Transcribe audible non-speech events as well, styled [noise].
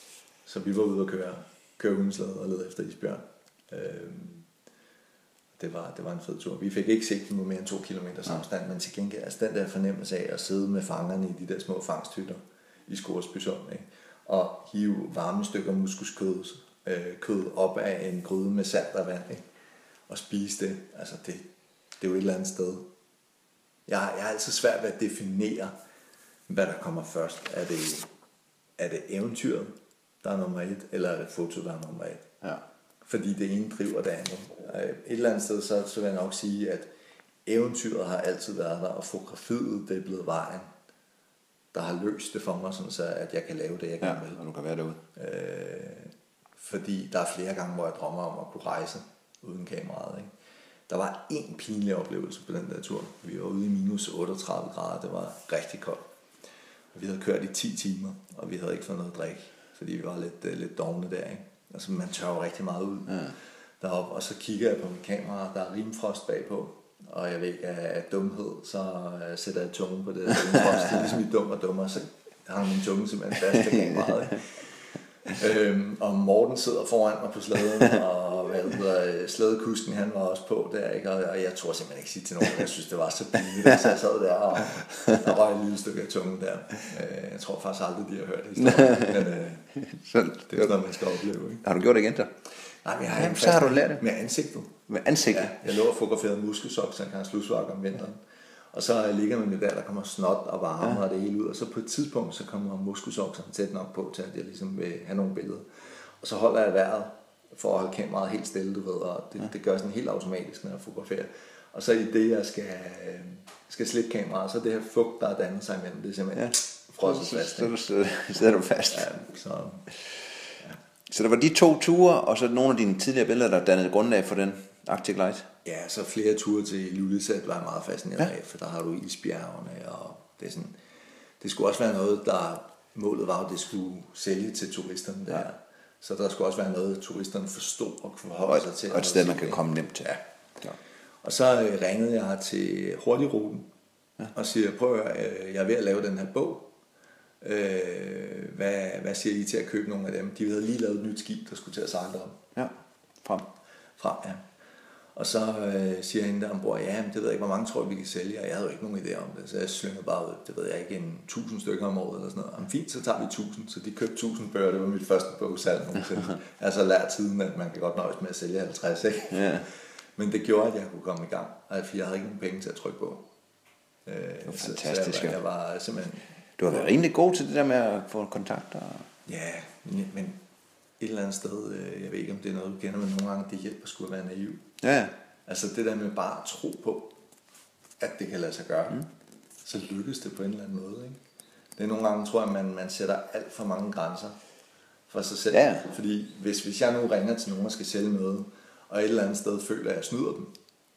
så vi var ude og køre, køre hundeslæde og lede efter isbjørn. Øhm, det var, det var en fed tur. Vi fik ikke set på mere end to kilometer afstand, men til gengæld, altså den der fornemmelse af at sidde med fangerne i de der små fangsthytter i Skorsby Sund, ikke? og hive varme stykker muskuskød øh, kød op af en gryde med salt og vand, ikke? og spise det, altså det, det er jo et eller andet sted. Jeg, jeg har altid svært ved at definere, hvad der kommer først. Er det, er det eventyret, der er nummer et, eller er det foto, der er nummer et? Ja. fordi det ene driver det andet. Øh, Et eller andet sted, så, så vil jeg nok sige, at eventyret har altid været der, og fotografiet, det er blevet vejen, der har løst det for mig, sådan så at jeg kan lave det, jeg ja, gerne vil. og du kan være derude. Øh, Fordi der er flere gange, hvor jeg drømmer om at kunne rejse uden kameraet. Ikke? Der var en pinlig oplevelse på den der tur. Vi var ude i minus 38 grader. Det var rigtig koldt. Vi havde kørt i 10 timer, og vi havde ikke fået noget drik, fordi vi var lidt, uh, lidt dogne der. Ikke? Altså, man tør jo rigtig meget ud ja. deroppe. Og så kigger jeg på mit kamera, der er rimfrost bagpå. Og jeg ved, at af dumhed, så uh, sætter jeg tungen på det rimfrost. det er ligesom i dum og dummer, så har min tunge simpelthen fast til kameraet. Ikke? [laughs] øhm, og Morten sidder foran mig på slæden, og hvad hedder, slædekusken, han var også på der, ikke? Og, og jeg tror simpelthen ikke sige til nogen, jeg synes, det var så pinligt, så jeg sad der, og der var et lille stykke af tungen der. Øh, jeg tror faktisk aldrig, de har hørt det, men øh, så, det er sådan, man skal opleve. Ikke? Har du gjort det igen der? Nej, men jeg har Jamen, så har du lært det. Med ansigtet. Med ansigtet? Ja, jeg lå og fotograferede muskelsok, så han kan slusvakke om vinteren. Og så ligger man med der, der kommer snot og varme ja. og det hele ud. Og så på et tidspunkt, så kommer muskelsokserne tæt nok på, til at jeg ligesom vil have nogle billeder. Og så holder jeg vejret for at holde kameraet helt stille, du ved. Og det, ja. det gør sådan helt automatisk, når jeg fotograferer. Og så i det, jeg skal, skal slippe kameraet, så det her fugt, der er dannet sig imellem, det er simpelthen ja. frosset fast. Så, så, så sidder du fast. Ja, så, ja. så der var de to ture, og så nogle af dine tidligere billeder, der dannede grundlag for den Arctic Light? Ja, så flere ture til Lulesat var jeg meget fascineret ja. af, for der har du isbjergene, og det er sådan, det skulle også være noget, der, målet var at det skulle sælge til turisterne der. Ja. Så der skulle også være noget, turisterne forstod og kunne forholde sig til. Og et sted, man kan komme nemt til. Ja. ja. Og så øh, ringede jeg til Hurtigruten ja. og siger, prøv at øh, jeg er ved at lave den her bog. Øh, hvad, hvad siger I til at købe nogle af dem? De havde lige lavet et nyt skib, der skulle til at sejle om. Ja, frem. Frem, ja. Og så øh, siger hende der ombord, ja, men det ved jeg ikke, hvor mange tror jeg, vi kan sælge, og jeg havde jo ikke nogen idé om det, så jeg slynger bare ud, det ved jeg ikke, en tusind stykker om året eller sådan noget. Men fint, så tager vi tusind, så de købte tusind bøger, det var mit første bogsalg nogensinde. jeg har så lært tiden, at man kan godt nøjes med at sælge 50, ikke? Ja. Men det gjorde, at jeg kunne komme i gang, for jeg havde ikke nogen penge til at trykke på. Øh, det var fantastisk. Så, så jeg, var, jeg var simpelthen... Du har været rimelig god til det der med at få kontakter. Ja, men, men et eller andet sted, øh, jeg ved ikke, om det er noget, du kender, men nogle gange, det hjælper skulle være naiv. Ja, Altså det der med bare at tro på, at det kan lade sig gøre, mm. så lykkes det på en eller anden måde. Ikke? Det er nogle gange, tror jeg, man, man sætter alt for mange grænser for sig selv. Ja. Fordi hvis, hvis jeg nu ringer til nogen, der skal sælge noget, og et eller andet sted føler, at jeg snyder dem,